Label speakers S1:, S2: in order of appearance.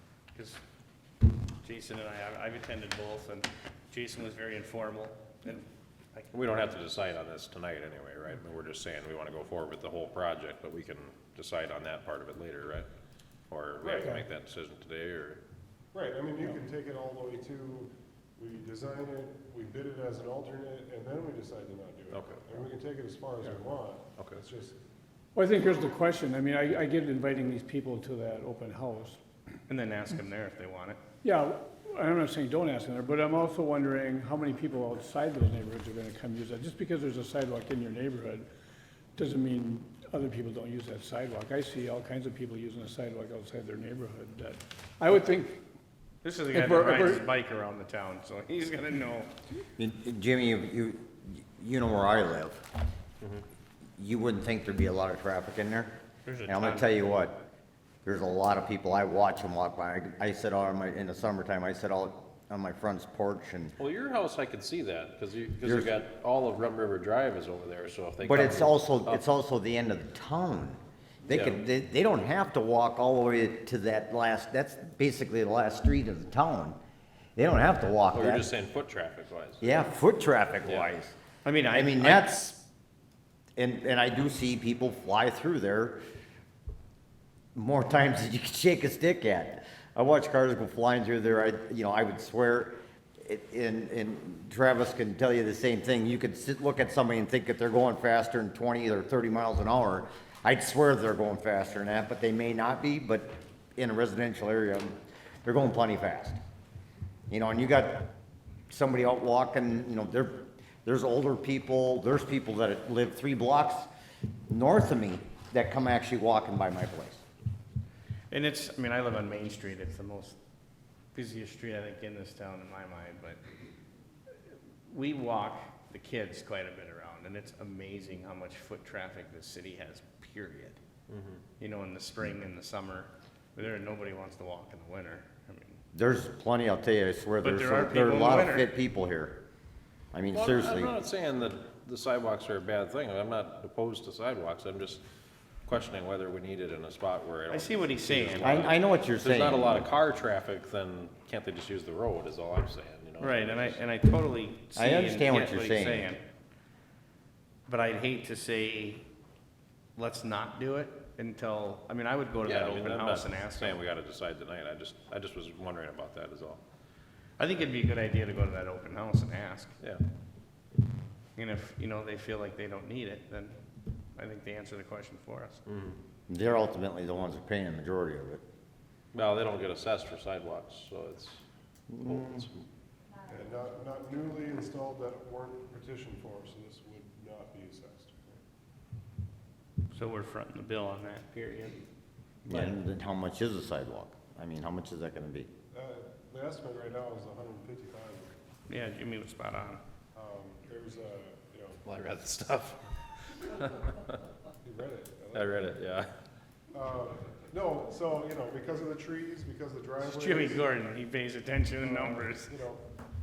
S1: Because Jason and I, I've attended both, and Jason was very informal, and I
S2: We don't have to decide on this tonight anyway, right? I mean, We're just saying we want to go forward with the whole project, but we can decide on that part of it later, right? Or we have to
S3: Right.
S2: make that decision today, or,
S3: Right, I mean, you can take it all the way to, we design it, we bid it as an alternate, and then we decide to not do it.
S2: Okay.
S3: And we can take it as far as we want.
S2: Okay.
S3: It's just,
S4: Well, I think here's the question. I mean, I, I get inviting these people to that open house.
S1: And then ask them there if they want it.
S4: Yeah, I'm not saying don't ask them there, but I'm also wondering how many people outside those neighborhoods are gonna come use that. Just because there's a sidewalk in your neighborhood, doesn't mean other people don't use that sidewalk. I see all kinds of people using the sidewalk outside their neighborhood that, I would think,
S1: This is the guy
S4: If
S1: that
S4: we're- if
S1: rides
S4: we're-
S1: his bike around the town, so he's gonna know.
S5: And- and Jimmy, you, you, you know where I live.
S2: Mm-hmm.
S5: You wouldn't think there'd be a lot of traffic in there.
S1: There's a
S5: And I'm gonna
S1: ton.
S5: tell you what, there's a lot of people, I watch them walk by. I I sit out on my, in the summertime, I sit out on my front's porch and,
S2: well, your house, I could see that, because you, because you
S5: Yours-
S2: got, all of Rum River Drive is over there, so if they.
S5: but
S2: come-
S5: it's also, it's also the end of the town. They
S2: Yeah.
S5: could, they, they don't have to walk all the way to that last, that's basically the last street of the town. They don't have to walk
S2: Oh, you're just
S5: that.
S2: saying foot traffic wise.
S5: Yeah, foot traffic wise.
S1: I mean,
S5: I mean, that's, and, and I do see people fly through there more times than you can shake a stick at. I watch cars go flying through there, I, you know, I would swear, it- and, and Travis can tell you the same thing, you could sit, look at somebody and think that they're going faster than twenty or thirty miles an hour. I'd swear they're going faster than that, but they may not be, but in a residential area, they're going plenty fast. You know, and you got somebody out walking, you know, there, there's older people, there's people that live three blocks north of me that come actually walking by my place.
S1: And it's, I mean, I live on Main Street, it's the most busiest street, I think, in this town in my mind, but we walk the kids quite a bit around, and it's amazing how much foot traffic this city has, period. You know, in the spring and the summer, there, nobody wants to walk in the winter, I mean,
S5: There's plenty, I'll tell you, I swear,
S1: But
S5: there's,
S1: there are
S5: some- there
S1: people
S5: are a
S1: in the
S5: lot of
S1: winter.
S5: fit people here. I mean,
S2: Well,
S5: seriously.
S2: I'm not saying that the sidewalks are a bad thing, I'm not opposed to sidewalks, I'm just questioning whether we need it in a spot where I
S1: I
S2: don't
S1: see what he's saying.
S5: I, I know what you're
S2: If there's
S5: saying.
S2: not a lot of car traffic, then can't they just use the road, is all I'm saying, you know?
S1: Right, and I, and I totally see
S5: I
S1: and get
S5: understand what
S1: what
S5: you're
S1: he's
S5: saying.
S1: saying. But I'd hate to say, let's not do it until, I mean, I would go to
S2: Yeah,
S1: that
S2: I mean,
S1: open
S2: I'm
S1: house and
S2: not
S1: ask
S2: saying
S1: them.
S2: we gotta decide tonight, I just, I just was wondering about that is all,
S1: I think it'd be a good idea to go to that open house and ask.
S2: yeah.
S1: And if, you know, they feel like they don't need it, then I think they answer the question for us.
S5: They're ultimately the ones that are paying the majority of it.
S2: Well, they don't get assessed for sidewalks, so it's, it's-
S3: and not, not newly installed that weren't petitioned for, so this would not be assessed.
S1: So we're fronting the bill on that, period.
S5: And then how much is a sidewalk? I mean, how much is that gonna be?
S3: Uh, the estimate right now is hundred and fifty thousand.
S1: Yeah, Jimmy was spot on.
S3: Um, there's a, you know,
S2: well, I read the stuff,
S3: you read it. I
S2: I
S3: like-
S2: read it, yeah.
S3: Um, no, so, you know, because of the trees, because of the driveways.
S1: Jimmy Gordon, he pays attention to numbers.
S3: you know,